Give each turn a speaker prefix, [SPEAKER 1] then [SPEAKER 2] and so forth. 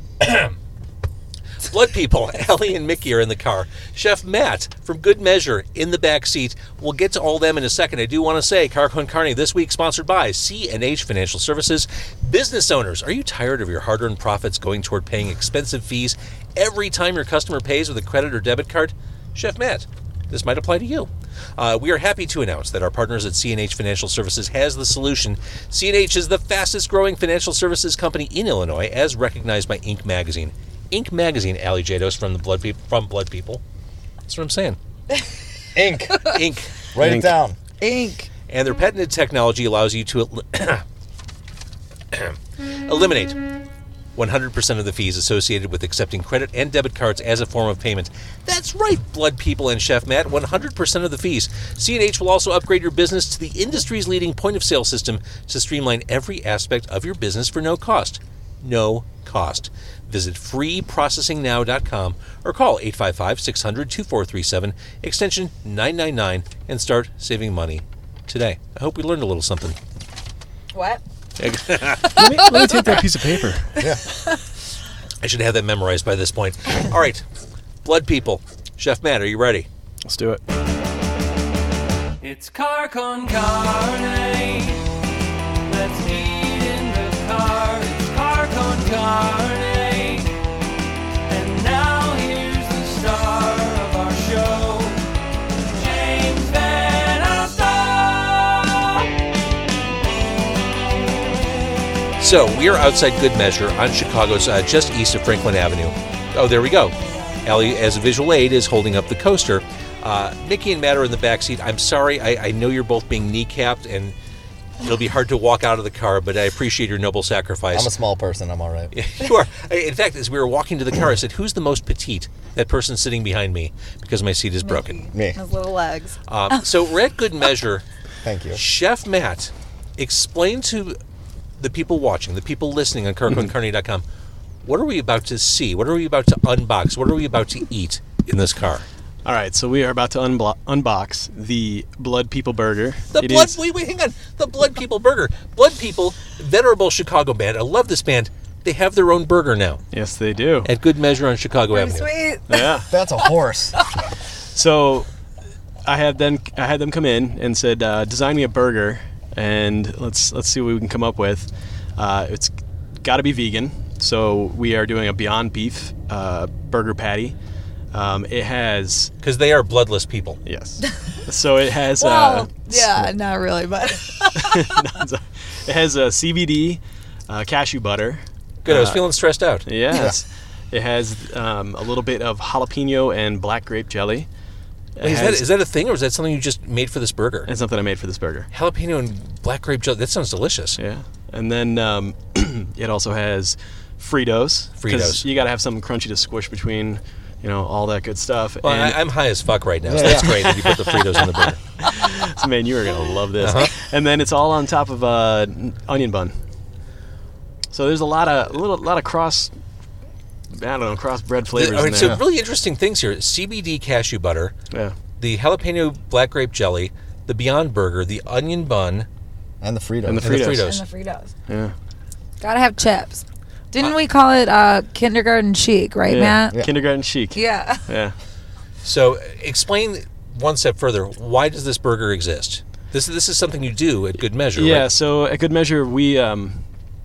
[SPEAKER 1] Blood people, Ellie and Mickey are in the car. Chef Matt from Good Measure in the back seat. We'll get to all them in a second. I do want to say Carquin Carney this week sponsored by C&H Financial Services. Business owners, are you tired of your hard-earned profits going toward paying expensive fees every time your customer pays with a credit or debit card? Chef Matt, this might apply to you. Uh, we are happy to announce that our partners at CNH Financial Services has the solution. CNH is the fastest growing financial services company in Illinois, as recognized by Inc. Magazine. Inc. Magazine, Ali Jados from the Blood People. From Blood People. That's what I'm saying.
[SPEAKER 2] Ink.
[SPEAKER 1] Inc.
[SPEAKER 2] Write it
[SPEAKER 3] Ink.
[SPEAKER 2] down.
[SPEAKER 4] Ink.
[SPEAKER 1] and their patented technology allows you to el- eliminate 100% of the fees associated with accepting credit and debit cards as a form of payment. That's right, Blood People and Chef Matt, 100% of the fees. CNH will also upgrade your business to the industry's leading point of sale system to streamline every aspect of your business for no cost. No cost. Visit freeprocessingnow.com or call 855 600 2437, extension 999, and start saving money today. I hope we learned a little something.
[SPEAKER 4] What?
[SPEAKER 3] Let me, let me take that piece of paper.
[SPEAKER 2] Yeah.
[SPEAKER 1] I should have that memorized by this point. All right, blood people. Chef Matt, are you ready?
[SPEAKER 3] Let's do it.
[SPEAKER 5] It's car con carne. Let's eat in the car. It's car con carne. And now here's the star of our show, James Van Alstad.
[SPEAKER 1] So we are outside Good Measure on Chicago's uh, just east of Franklin Avenue. Oh, there we go. Ellie, as a visual aid, is holding up the coaster. Uh, Mickey and Matt are in the back seat. I'm sorry. I, I know you're both being kneecapped, and it'll be hard to walk out of the car. But I appreciate your noble sacrifice.
[SPEAKER 2] I'm a small person. I'm all right.
[SPEAKER 1] you are. I- In fact, as we were walking to the car, I said, "Who's the most petite?" That person sitting behind me, because my seat is broken.
[SPEAKER 2] Me.
[SPEAKER 4] His little legs.
[SPEAKER 1] Um, so we're at Good Measure.
[SPEAKER 2] Thank you.
[SPEAKER 1] Chef Matt, explain to the people watching, the people listening
[SPEAKER 3] Mm-hmm.
[SPEAKER 1] on kirklandcarney.com, what are we about to see? What are we about to unbox? What are we about to eat in this car?
[SPEAKER 3] All right, so we are about to unblo- unbox the Blood People Burger.
[SPEAKER 1] The
[SPEAKER 3] It
[SPEAKER 1] Blood,
[SPEAKER 3] is-
[SPEAKER 1] wait, wait, hang on. The Blood People Burger. Blood People, venerable Chicago band. I love this band. They have their own burger now
[SPEAKER 3] yes, they do.
[SPEAKER 1] at Good Measure on Chicago
[SPEAKER 4] Pretty
[SPEAKER 1] Avenue.
[SPEAKER 4] sweet.
[SPEAKER 3] Yeah.
[SPEAKER 2] That's a horse.
[SPEAKER 3] So I had them I had them come in and said, uh, design me a burger, and let's let's see what we can come up with. Uh, it's got to be vegan, so we are doing a Beyond Beef uh, burger patty. Um, it has
[SPEAKER 1] Because they are bloodless people.
[SPEAKER 3] yes, so it has uh,
[SPEAKER 4] Well, yeah, not really, but
[SPEAKER 3] it has a CBD, uh, cashew butter.
[SPEAKER 1] Good. I
[SPEAKER 3] Uh,
[SPEAKER 1] was feeling stressed out.
[SPEAKER 3] Yes, it has um, a little bit of jalapeno and black grape jelly. It
[SPEAKER 1] Wait, is, that,
[SPEAKER 3] has-
[SPEAKER 1] is that a thing, or is that something you just made for this burger?
[SPEAKER 3] it's something I made for this burger.
[SPEAKER 1] Jalapeno and black grape jelly. That sounds delicious.
[SPEAKER 3] Yeah, and then um, it also has Fritos. 'cause
[SPEAKER 1] Fritos.
[SPEAKER 3] You got to have something crunchy to squish between, you know, all that good stuff.
[SPEAKER 1] Well,
[SPEAKER 3] and
[SPEAKER 1] I, I'm high as fuck right now, so that's great that you put the Fritos in the burger.
[SPEAKER 3] man, you are gonna love this.
[SPEAKER 1] Uh-huh.
[SPEAKER 3] And then it's all on top of uh, n- onion bun. So there's a lot of a little lot of cross, I don't know, cross bread flavors.
[SPEAKER 1] All
[SPEAKER 3] in
[SPEAKER 1] right,
[SPEAKER 3] there.
[SPEAKER 1] so really interesting things here: CBD cashew butter,
[SPEAKER 3] yeah.
[SPEAKER 1] the jalapeno black grape jelly, the Beyond Burger, the onion bun,
[SPEAKER 2] And the
[SPEAKER 3] And
[SPEAKER 2] Frito.
[SPEAKER 3] the
[SPEAKER 1] and the
[SPEAKER 3] Fritos.
[SPEAKER 4] and the
[SPEAKER 1] Fritos.
[SPEAKER 4] Fritos.
[SPEAKER 3] Yeah.
[SPEAKER 4] Gotta have chips. Didn't we call it uh, kindergarten chic, right,
[SPEAKER 3] yeah.
[SPEAKER 4] Matt?
[SPEAKER 3] Kindergarten chic.
[SPEAKER 4] Yeah.
[SPEAKER 3] Yeah.
[SPEAKER 1] So, explain one step further: why does this burger exist? This this is something you do at good measure.
[SPEAKER 3] Yeah,
[SPEAKER 1] right?
[SPEAKER 3] so at Good Measure, we um,